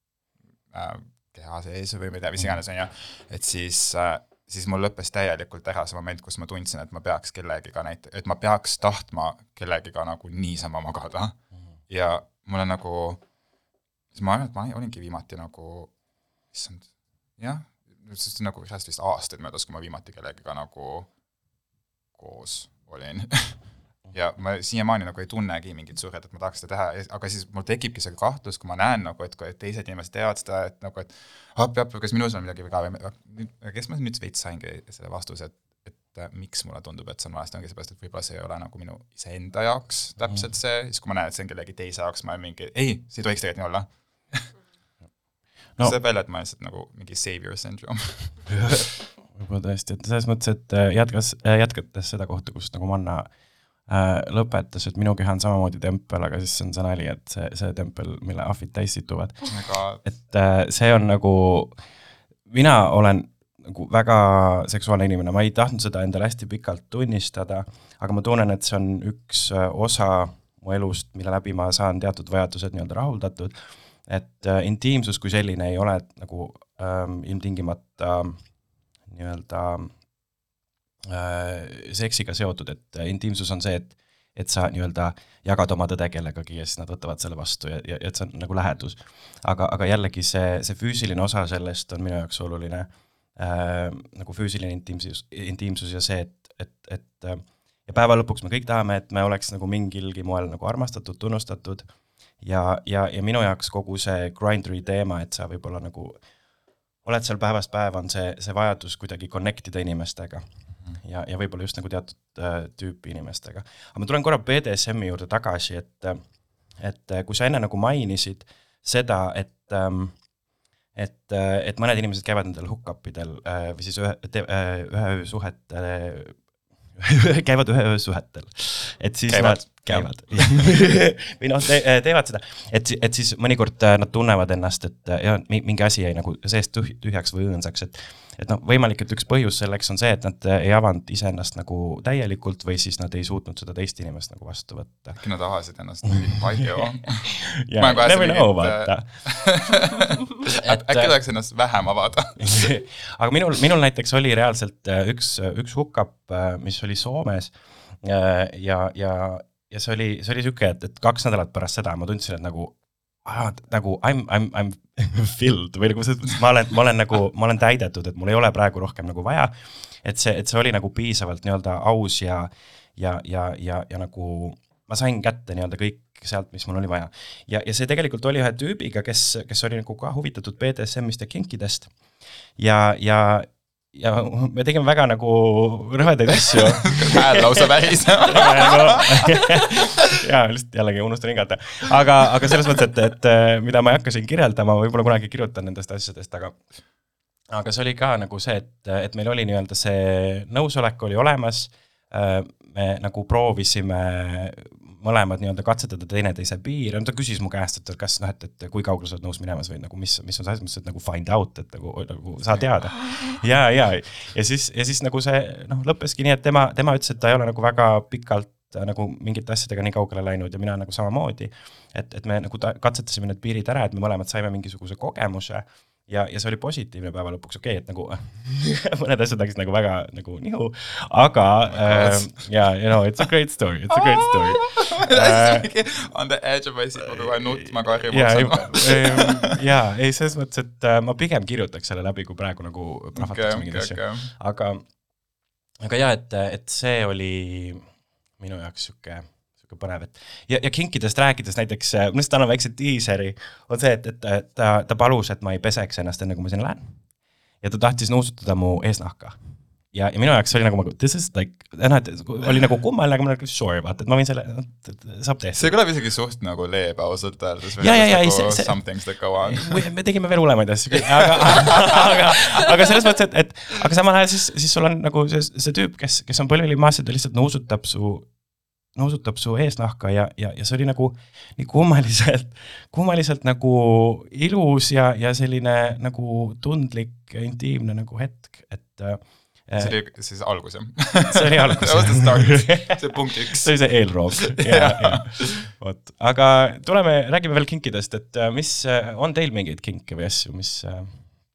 äh, keha sees või tea, mis iganes, on ju, et siis äh, siis mul lõppes täielikult ära see moment, kus ma tundsin, et ma peaks kellegiga näit-, et ma peaks tahtma kellegiga nagu niisama magada. ja mul on nagu, siis ma arvan, et ma olingi viimati nagu, issand, jah, sest nagu sellest vist aastaid möödas, kui ma viimati kellegiga nagu koos olin ja ma siiamaani nagu ei tunnegi mingit survet, et ma tahaks seda teha, aga siis mul tekibki see kahtlus, kui ma näen nagu, et kui teised inimesed teevad seda, et nagu, et ah, peab, kas minus on midagi viga või kes ma nüüd veits saingi selle vastuse, et et äh, miks mulle tundub, et see on valesti, ongi seepärast, et võib-olla see ei ole nagu minu iseenda jaoks täpselt see, siis kui ma näen, et see on kellegi teise jaoks, ma mingi, ei, see ei tohiks tegelikult nii olla. No- see välja, et ma lihtsalt nagu mingi savior syndrome. võib-olla tõesti, et selles mõttes, et äh, jätkas, jätkates seda kohta, kus nagu Manna äh, lõpetas, et minu keha on samamoodi tempel, aga siis on see nali, et see, see tempel, mille ahvid täis situvad, et äh, see on nagu, mina olen nagu väga seksuaalne inimene, ma ei tahtnud seda endale hästi pikalt tunnistada, aga ma tunnen, et see on üks äh, osa mu elust, mille läbi ma saan teatud vajadused nii-öelda rahuldatud, et äh, intiimsus kui selline ei ole nagu ähm, ilmtingimata nii-öelda äh, seksiga seotud, et äh, intiimsus on see, et et sa nii-öelda jagad oma tõde kellegagi ja siis nad võtavad selle vastu ja, ja, et see on nagu lähedus. Aga, aga jällegi see, see füüsiline osa sellest on minu jaoks oluline äh,, nagu füüsiline intiimsus, intiimsus ja see, et, et, et äh, ja päeva lõpuks me kõik tahame, et me oleks nagu mingilgi moel nagu armastatud, tunnustatud ja, ja, ja minu jaoks kogu see grinderi teema, et sa võib-olla nagu oled seal päevast päeva, on see, see vajadus kuidagi connect ida inimestega ja, ja võib-olla just nagu teatud äh, tüüpi inimestega. aga ma tulen korra BDSM-i juurde tagasi, et, et äh, kui sa enne nagu mainisid seda, et ähm, et, et mõned inimesed käivad nendel hookup-idel äh, või siis ühe, ühe öö suhetel, käivad ühe öö suhetel, et siis Käivad. nad käivad või noh te,, teevad seda, et, et siis mõnikord äh, nad tunnevad ennast, et jah, mi- mingi asi jäi nagu seest tüh- tühjaks või õõnsaks, et et noh, võimalik, et üks põhjus selleks on see, et nad ei avanud iseennast nagu täielikult või siis nad ei suutnud seda teist inimest nagu vastu võtta. äkki nad avasid ennast mingi palju. ja Ma kohe never know, et, vaata. äkki tuleks ennast vähem avada. aga minul, minul näiteks oli reaalselt üks, üks hookup, mis oli Soomes ja, ja, ja see oli, see oli niisugune, et, et kaks nädalat pärast seda ma tundsin, et nagu ah, nagu I m, I m, I m filled või nagu mõttes, ma olen, ma olen nagu, ma olen täidetud, et mul ei ole praegu rohkem nagu vaja. et see, et see oli nagu piisavalt nii-öelda aus ja, ja, ja, ja, ja nagu ma sain kätte nii-öelda kõik sealt, mis mul oli vaja. ja, ja see tegelikult oli ühe tüübiga, kes, kes oli nagu ka huvitatud BDSM-ist ja kinkidest ja, ja, ja me tegime väga nagu rõvedaid asju hääl lausa väris. jaa, lihtsalt jällegi unustan hingata. aga, aga selles mõttes, et, et äh, mida ma ei hakka siin kirjeldama, võib-olla kunagi kirjutan nendest asjadest, aga aga see oli ka nagu see, et, et meil oli nii-öelda see nõusolek oli olemas, me nagu proovisime mõlemad nii-öelda katsetada teineteise piire, ta küsis mu käest, et kas noh, et, et kui kaugele sa oled nõus minemas või nagu mis, mis on see asi, ma ütlesin, et nagu find out, et nagu, nagu saa teada. ja, ja, ja siis, ja siis nagu see noh, lõppeski nii, et tema, tema ütles, et ta ei ole nagu väga pikalt äh, nagu mingite asjadega nii kaugele läinud ja mina nagu samamoodi. et, et me nagu ta- katsetasime need piirid ära, et me mõlemad saime mingisuguse kogemuse ja, ja see oli positiivne päeva lõpuks, okei okay,, et nagu mõned asjad läksid nagu väga nagu nihu, aga äh, ja, you know it's a great story, it's a great story äh,. On the edge of my seat, ma kohe nutma karjuma ja, hakkama. ja ei, selles mõttes, et äh, ma pigem kirjutaks selle läbi, kui praegu nagu prahvataks mingeid asju. aga, aga jaa, et, et see oli minu jaoks sihuke, sihuke põnev, et ja, ja kinkidest rääkides näiteks, ma lihtsalt annan väikse diiseri, on see, et, et et ta, ta palus, et ma ei peseks ennast enne, kui ma sinna lähen. ja ta tahtis nuusutada mu eesnahka. ja, ja minu jaoks oli nagu, this is like, noh, et oli nagu kummaline, aga ma olin sure, vaata, et ma võin selle, saab see tehtud. kõlab isegi suht nagu leebe ausalt öeldes. Ja, ja, ja, ei, see- see- Some things that go on. me tegime veel hullemaid asju, aga, aga, aga selles mõttes, et, et aga samal ajal siis, siis sul on nagu see, see tüüp, kes, kes on põlvili maas ja ta lihtsalt nuusutab su nuusutab su eesnahka ja, ja, ja see oli nagu nii kummaliselt, kummaliselt nagu ilus ja, ja selline nagu tundlik ja intiimne nagu hetk, et äh, see oli siis algus jah? see oli algus see punkt üks. See oli see eelroog. Vot, aga tuleme, räägime veel kinkidest, et äh, mis, on teil mingeid kinke või asju, mis,